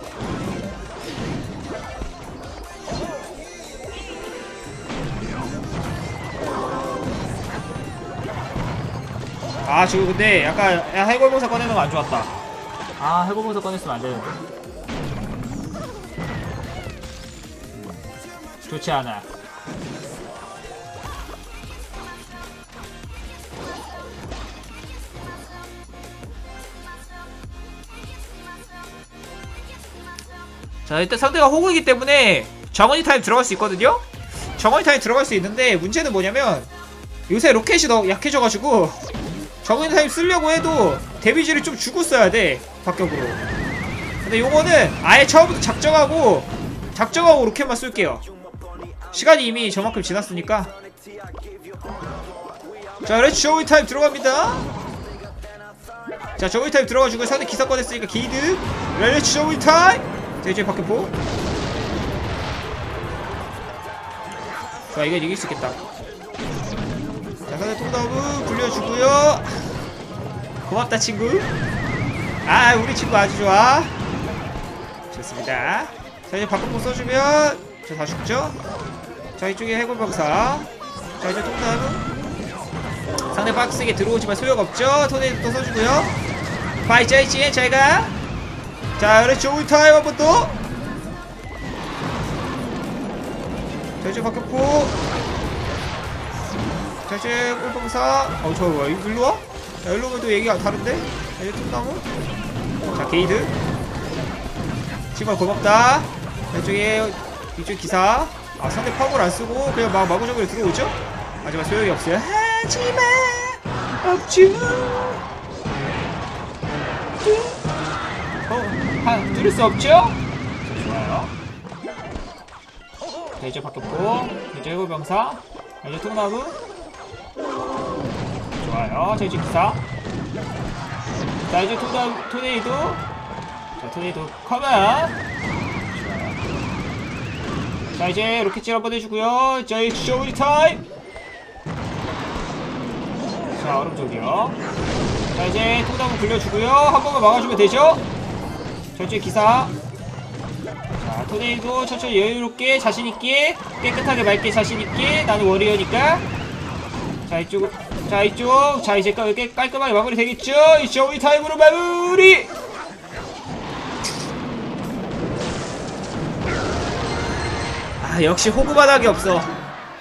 아 지금 근데 약간 야, 해골봉사 꺼내는 거 안 좋았다. 아 해골봉사 꺼냈으면 안 되는데. 좋지 않아. 자 일단 상대가 호구이기 때문에 정원이 타임 들어갈 수 있거든요? 정원이 타임 들어갈 수 있는데 문제는 뭐냐면 요새 로켓이 너무 약해져가지고 정원 타임 쓰려고 해도 데미지를 좀 주고 써야 돼 박격으로. 근데 요거는 아예 처음부터 작정하고 작정하고 로켓만 쏠게요. 시간이 이미 저만큼 지났으니까. 자 레츠 저위 타임 들어갑니다. 자 저위 타임 들어가지고 상대 기사 꺼냈으니까 게이드 레츠 저위 타임! 자 이제 박격포. 자 이건 이길 수 있겠다 자 상대 통다운 굴려주고요. 고맙다 친구. 아 우리 친구 아주 좋아. 좋습니다. 자 이제 박격포 써주면 저 다 죽죠? 자 이쪽에 해골병사. 자 이제 통다운 상대 박스에 들어오지만 소용없죠? 토네이도 써주고요. 파이자이지 잘가. 자 그래 좋은 타임 한번 또. 자, 이제 바뀌었고. 자, 이제 꿀봉사. 어, 저, 뭐, 일로 와? 자, 일로 오면 또 얘기가 다른데? 자, 이제 통나무. 자, 게이드. 친구야, 고맙다. 자, 이쪽에, 이쪽 기사. 아, 상대 파워를 안 쓰고, 그냥 막 마구적으로 들어오죠? 하지만 소용이 없어요. 하지만, 없지만. 어, 한, 뚫을 수 없죠? 자, 좋아요. 자, 이제 바뀌었고 이제 자, 이제 통나무 좋아요. 자 이제 기사. 자 이제 통나무 토네이도. 자 토네이도 커먼 자 이제 로켓질 한번 해주고요. 자 이제 쇼리 타임. 자 오른쪽이요. 자 이제 통나무 굴려주고요. 한 번만 막아주면 되죠? 자 이제 기사. 자자 토네이도 천천히 여유롭게 자신있게 깨끗하게 맑게 자신있게 나는 워리어니까 자 이쪽 자 이쪽. 자 이제 깔- 깔- 깔끔하게 마무리 되겠죠? 이 조이 타임으로 마무리! 아 역시 호구 바닥이 없어.